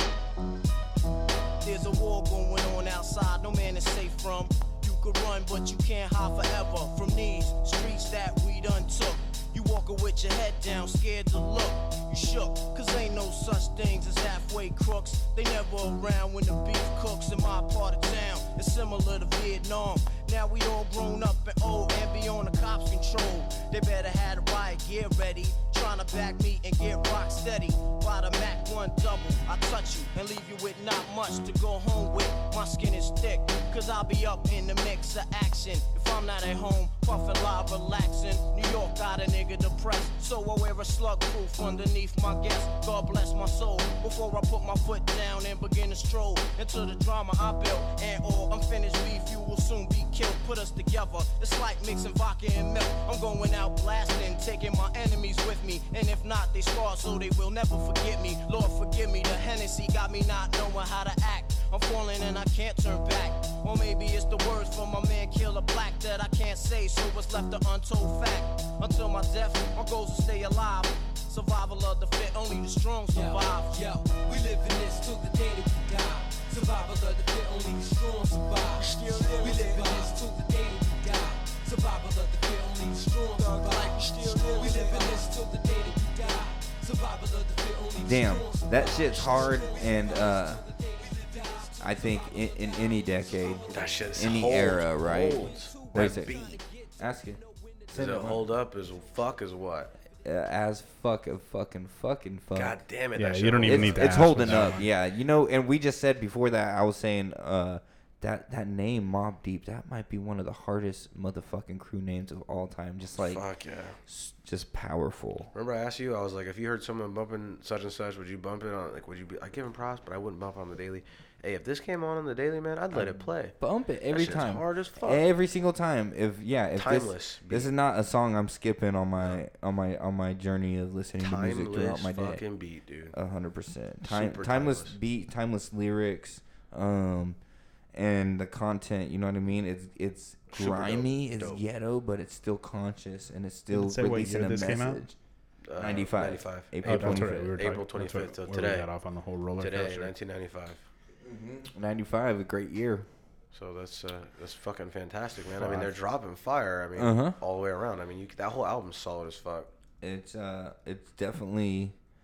There's a war going on outside, no man is safe from. You could run, but you can't hide forever from these streets that we done took. You walking with your head down, scared to look. You shook, cause ain't no such things as halfway crooks. They never around when the beef cooks in my part of town. It's similar to Vietnam. Now we all grown up and old and be on the cops' control. They better have the riot gear ready. Tryna back me and get rock steady. By the Mac 1 double, I touch you and leave you with not much to go home with. My skin is thick, cause I'll be up in the mix of action. If I'm not at home, puffin' live, relaxing. New York got a nigga depressed, so I wear a slug proof underneath my guest. God bless my soul. Before I put my foot down and begin to stroll into the drama I built, and all unfinished beef, you will soon be killed. Put us together, it's like mixing vodka and milk. I'm going out blasting, taking my enemies with me, and if not, they scar so they will never forget me. Lord, forgive me, the Hennessy got me not knowing how to act. I'm falling and I can't turn back. Or maybe it's the words from my man Killer Black that I can't say, so it's left an untold fact. Until my death, my goals will stay alive. Survival of the fit, only the strong survive. Yo, we live in this till the day that we die. Survival of the fit, only the strong survive. we live in this till the day that we die. Survival of the fit, only the strong survive. we live in this till the day that we die. Survival of the fit, only the Damn, strong that shit's hard, and uh, I think in, in any decade, That shit's any hold, era, right? hold. Wait a That second. beat. Ask it. Does Send it it, man. hold up as fuck as what? Uh, as fuck a fucking fucking fuck. God damn it, Yeah, that you shit don't even It's- need to It's ask holding with that up. one. Yeah, you know, and we just said before that I was saying uh that that name Mob Deep that might be one of the hardest motherfucking crew names of all time. Just like Fuck yeah. s- just powerful. Remember I asked you, I was like, if you heard someone bumping such and such, would you bump it on? Like, would you be? I give him props, but I wouldn't bump on the daily. Hey, if this came on on the daily, man, I'd let it play. Bump it That every shit's time. Hard as fuck. Every single time. If yeah, if Timeless this this is not a song I'm skipping on my on my on my journey of listening to music throughout Timeless my day. fucking beat, dude. A hundred percent. Time, Super timeless, beat, timeless lyrics, um, and the content. You know what I mean? It's it's Super dope. grimy, it's Dope. ghetto, but it's still conscious and it's Did still it say what releasing year a this message. came out? Oh, Uh, 95. 95. April that's right, 25th. we were April talking- that's 25th till right, where we today. got off on the whole roller Today, coaster. 1995. Ninety-five, a great year. So that's uh, that's fucking fantastic, man. I Fuck. mean, they're dropping fire. I mean, Uh-huh. all the way around. I mean, you, that whole album's solid as fuck. It's uh, it's definitely,